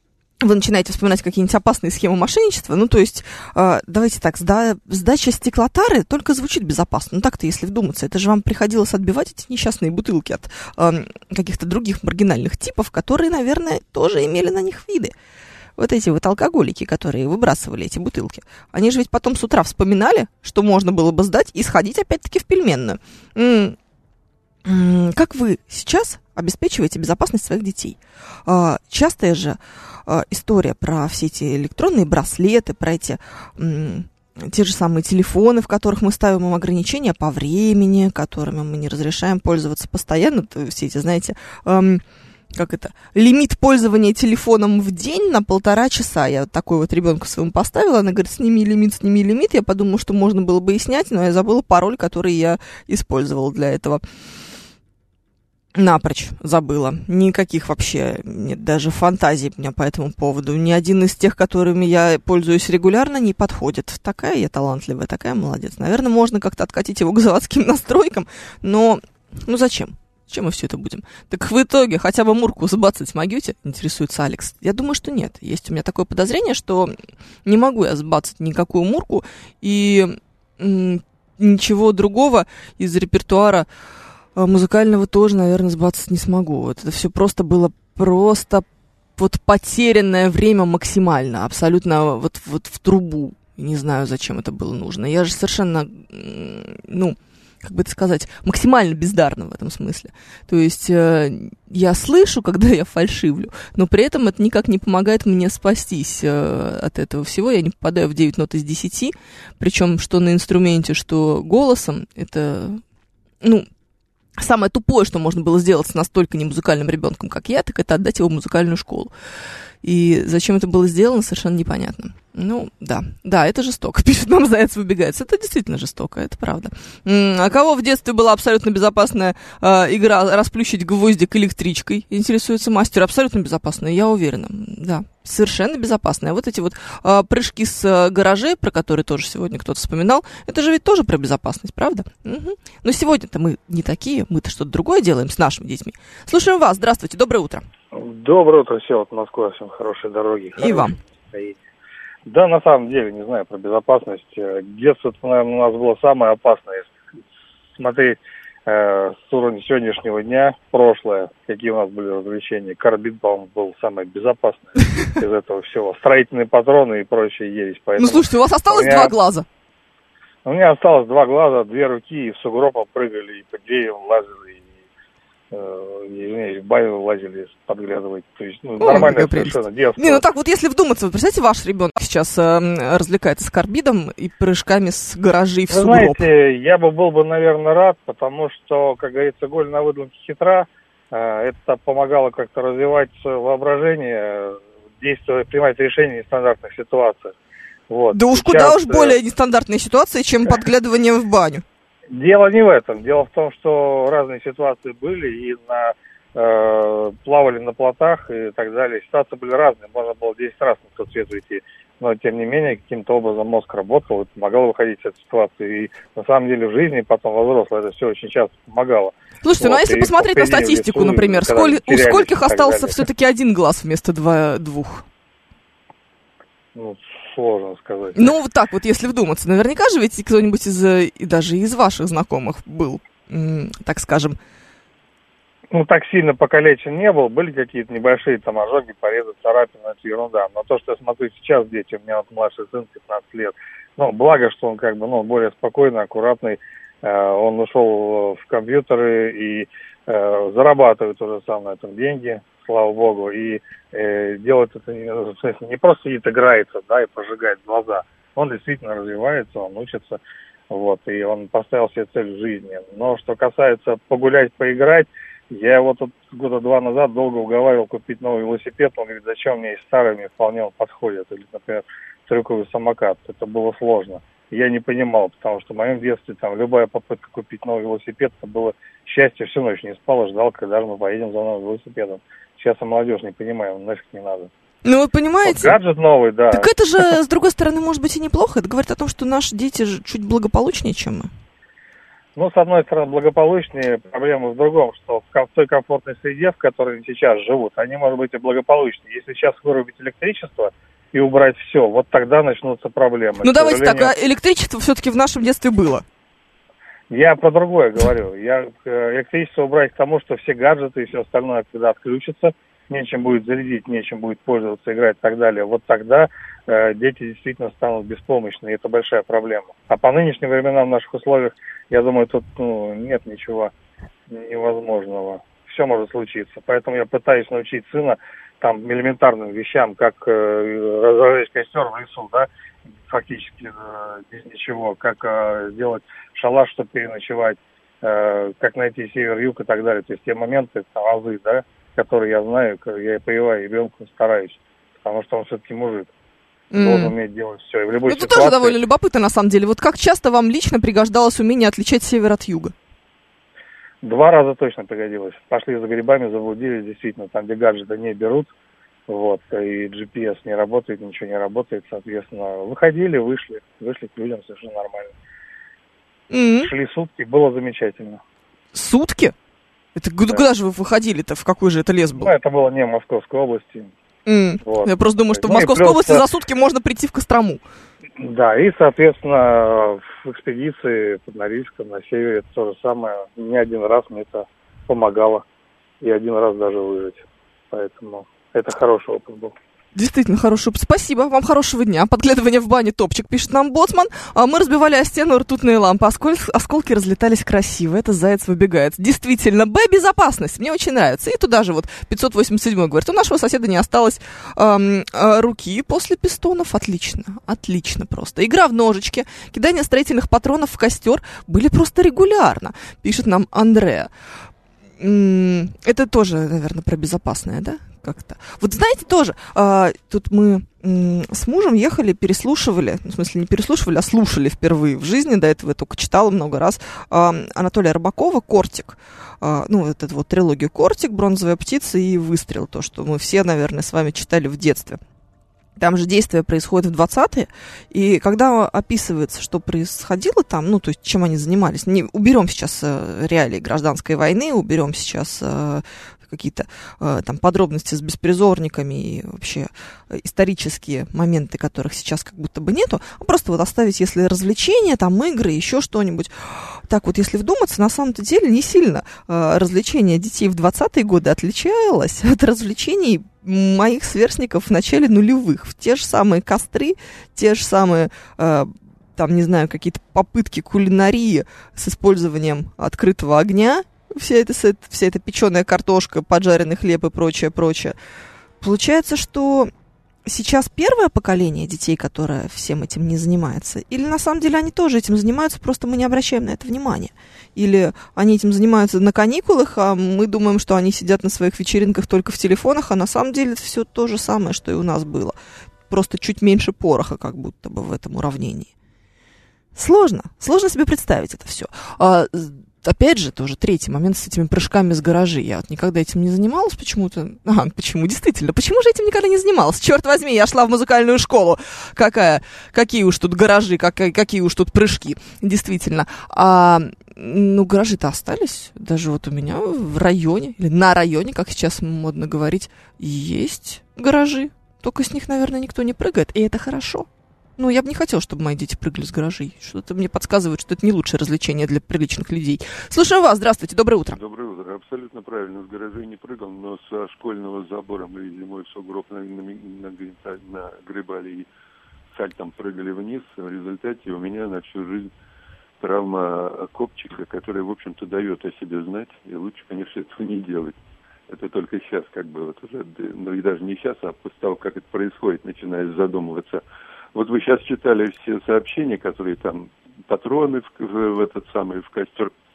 вы начинаете вспоминать какие-нибудь опасные схемы мошенничества, ну, то есть, э, давайте так, сда- сдача стеклотары только звучит безопасно. Ну, так-то, если вдуматься, это же вам приходилось отбивать эти несчастные бутылки от эм, каких-то других маргинальных типов, которые, наверное, тоже имели на них виды. Вот эти вот алкоголики, которые выбрасывали эти бутылки, они же ведь потом с утра вспоминали, что можно было бы сдать и сходить опять-таки в пельменную. М, м, Как вы сейчас обеспечиваете безопасность своих детей? А, Частая же а, история про все эти электронные браслеты, про эти те же самые телефоны, в которых мы ставим им ограничения по времени, которыми мы не разрешаем пользоваться постоянно. То Все эти, знаете, эм, как это, лимит пользования телефоном в день на полтора часа. Я вот такой вот ребенку своему поставила, она говорит, сними лимит, сними лимит. Я подумала, что можно было бы и снять, но я забыла пароль, который я использовала для этого. Напрочь забыла. Никаких вообще нет даже фантазий у меня по этому поводу. Ни один из тех, которыми я пользуюсь регулярно, не подходит. Такая я талантливая, такая молодец. Наверное, можно как-то откатить его к заводским настройкам, но ну зачем? Чем мы все это будем? Так в итоге хотя бы мурку сбацать могете? Интересуется Алекс. Я думаю, что нет. Есть у меня такое подозрение, что не могу я сбацать никакую мурку, и ничего другого из репертуара музыкального тоже, наверное, сбацать не смогу. Вот это все просто было просто вот потерянное время максимально, абсолютно вот, вот в трубу. Не знаю, зачем это было нужно. Я же совершенно, ну, как бы это сказать, максимально бездарна в этом смысле. То есть э, я слышу, когда я фальшивлю, но при этом это никак не помогает мне спастись э, от этого всего. Я не попадаю в 9 нот из 10, причем что на инструменте, что голосом, это, ну, Самое тупое, что можно было сделать с настолько немузыкальным ребенком, как я, так это отдать его в музыкальную школу. И зачем это было сделано, совершенно непонятно. Ну, да, да, это жестоко. Пишет нам Заяц выбегается. Это действительно жестоко, это правда. А кого в детстве была абсолютно безопасная э, игра расплющить гвоздик электричкой? Интересуется мастер. Абсолютно безопасная, я уверена. Да, совершенно безопасная. Вот эти вот э, прыжки с э, гаражей, про которые тоже сегодня кто-то вспоминал, это же ведь тоже про безопасность, правда? Мгм. Но сегодня-то мы не такие, мы-то что-то другое делаем с нашими детьми. Слушаем вас. Здравствуйте, доброе утро. Доброе утро, все от Москвы, всем хорошей дороги. И вам. Стоите. Да, на самом деле, не знаю про безопасность. Э, Детство, наверное, у нас было самое опасное. Смотреть э, с уровня сегодняшнего дня, прошлое, какие у нас были развлечения. Карбид, по-моему, был самое безопасное из этого всего. Строительные патроны и прочая ересь. Ну, Поэтому слушайте, у вас осталось у меня- два глаза. у меня осталось два глаза, две руки, и в сугробах прыгали, и по деревьям лазили, и, и, извиняюсь, в баню лазили подглядывать. То есть, ну, О, нормальная какая прелесть. совершенно детство. Не, ну так вот если вдуматься, вот представьте, ваш ребенок сейчас э, развлекается с карбидом и прыжками с гаражей в Вы сугроб. знаете, я бы был бы, наверное, рад, потому что, как говорится, голь на выдумке хитра. Э, Это помогало как-то развивать свое воображение, э, действовать, принимать решения в нестандартных ситуациях. Вот. Да уж Сейчас, куда уж э, более нестандартные ситуации, чем подглядывание в баню. Дело не в этом. Дело в том, что разные ситуации были и на э, плавали на плотах и так далее. Ситуации были разные. Можно было 10 раз на тот свет уйти. Но, тем не менее, каким-то образом мозг работал и помогал выходить из этой ситуации. И, на самом деле, в жизни, потом во взрослой, это все очень часто помогало. Слушайте, ну а Вот, если посмотреть на статистику, лесу, например, сколь- у скольких остался все-таки один глаз вместо два, двух? Ну, сложно сказать. Ну, вот так вот, если вдуматься. Наверняка же ведь кто-нибудь из, э, и даже из ваших знакомых был, так скажем, ну, так сильно покалечен не был. Были какие-то небольшие там ожоги, порезы, царапины, это ерунда. Но то, что я смотрю сейчас, дети, у меня вот младший сын, 15 лет, ну, благо, что он как бы, ну, более спокойный, аккуратный, Э, он ушел в компьютеры и э, зарабатывает уже сам на этом деньги, слава богу, и э, делает это не, просто сидит, играется, да, и прожигает глаза. Он действительно развивается, он учится, вот, и он поставил себе цель в жизни. Но что касается погулять, поиграть, я его тут года два назад долго уговаривал купить новый велосипед. Он говорит, зачем мне и старый, мне вполне он подходит. Или, например, трюковый самокат. Это было сложно. Я не понимал, потому что в моем детстве там любая попытка купить новый велосипед, это было счастье. Всю ночь не спал и ждал, когда же мы поедем за новым велосипедом. Сейчас я молодежь не понимаю, нафиг не надо. ну Вот понимаете? гаджет новый, да. Так это же, с другой стороны, может быть и неплохо. Это говорит о том, что наши дети же чуть благополучнее, чем мы. Ну, с одной стороны, благополучнее, проблема в другом, что в той комфортной среде, в которой сейчас живут, они, может быть, и благополучнее. Если сейчас вырубить электричество и убрать все, вот тогда начнутся проблемы. Ну К давайте так, сожалению, а электричество все-таки в нашем детстве было. Я про другое говорю. Я э, электричество убрать к тому, что все гаджеты и все остальное, когда отключатся, нечем будет зарядить, нечем будет пользоваться, играть и так далее. Вот тогда э, дети действительно станут беспомощны, и это большая проблема. А по нынешним временам в наших условиях, я думаю, тут ну, нет ничего невозможного. Все может случиться. Поэтому я пытаюсь научить сына там элементарным вещам, как э, разжечь костер в лесу, да, фактически э, без ничего, как э, сделать шалаш, чтобы переночевать, э, как найти север-юг и так далее. То есть те моменты, азы, да, которые я знаю, я и прививаю ребенку, стараюсь, потому что он все-таки мужик, М. должен уметь делать все. И в любой Ну, это ситуации... тоже довольно любопытно, на самом деле. Вот как часто вам лично пригождалось умение отличать север от юга? Два раза точно пригодилось. Пошли за грибами, заблудились, действительно, там, где гаджеты не берут, вот, и GPS не работает, ничего не работает, соответственно. Выходили, вышли, вышли к людям совершенно нормально. М. Шли сутки, было замечательно. Сутки? Это Да. куда же вы выходили-то? В какой же это лес был? Ну, это было не в Московской области. М. Вот. Я просто думаю, что в Ну и Московской плюс, области за сутки можно прийти в Кострому. Да, и, соответственно, в экспедиции под Норильском на севере это то же самое. Не один раз мне это помогало. И один раз даже выжить. Поэтому это хороший опыт был. Действительно хороший опыт. Спасибо, вам хорошего дня. Подглядывание в бане топчик, пишет нам Боцман. А мы разбивали о стену ртутные лампы. Осколь- Осколки разлетались красиво. Это заяц выбегает. Действительно, Б, безопасность. Мне очень нравится. И туда же вот 587 говорит, у нашего соседа не осталось эм, руки после пистонов. Отлично, отлично просто. Игра в ножички, кидание строительных патронов в костер были просто регулярно, пишет нам Андреа. Это тоже, наверное, про безопасное, да? Как-то. Вот знаете, тоже, а, тут мы с мужем ехали, переслушивали, ну, в смысле, не переслушивали, а слушали впервые в жизни, до этого я только читала много раз, а, Анатолия Рыбакова «Кортик». А, ну, вот эту вот трилогию «Кортик», «Бронзовая птица» и «Выстрел», то, что мы все, наверное, с вами читали в детстве. Там же действие происходит в 20-е, и когда описывается, что происходило там, ну, то есть чем они занимались, не, уберем сейчас э, реалии гражданской войны, уберем сейчас э, какие-то э, там подробности с беспризорниками и вообще э, исторические моменты, которых сейчас как будто бы нету, а просто вот оставить, если развлечения, там игры, еще что-нибудь. Так вот, если вдуматься, на самом-то деле не сильно э, развлечение детей в 20-е годы отличалось от развлечений моих сверстников в начале нулевых. Те же самые костры, те же самые э, там, не знаю, какие-то попытки кулинарии с использованием открытого огня, вся эта, вся эта печеная картошка, поджаренный хлеб и прочее, прочее. Получается, что сейчас первое поколение детей, которое всем этим не занимается, или на самом деле они тоже этим занимаются, просто мы не обращаем на это внимания. Или они этим занимаются на каникулах, а мы думаем, что они сидят на своих вечеринках только в телефонах, а на самом деле это все то же самое, что и у нас было. Просто чуть меньше пороха, как будто бы в этом уравнении. Сложно, сложно себе представить это все. Опять же, тоже третий момент с этими прыжками с гаражей. Я вот никогда этим не занималась почему-то. А, почему? Действительно, почему же этим никогда не занималась? Черт возьми, я шла в музыкальную школу. Какая, какие уж тут гаражи, какая, какие уж тут прыжки. Действительно. А, ну, гаражи-то остались. Даже вот у меня в районе, или на районе, как сейчас модно говорить, есть гаражи. Только с них, наверное, никто не прыгает, и это хорошо. Ну, я бы не хотела, чтобы мои дети прыгали с гаражей. Что-то мне подсказывает, что это не лучшее развлечение для приличных людей. Слушаю вас. Здравствуйте. Доброе утро. Доброе утро. Абсолютно правильно. С гаражей не прыгал, но со школьного забора мы зимой в сугроб на- на- на- нагребали и сальтом прыгали вниз. В результате у меня на всю жизнь травма копчика, которая, в общем-то, дает о себе знать. И лучше, конечно, этого не делать. Это только сейчас, как бы, вот уже, ну и даже не сейчас, а после того, как это происходит, начинаешь задумываться. Вот вы сейчас читали все сообщения, которые там патроны в, в- в этот самый в костер.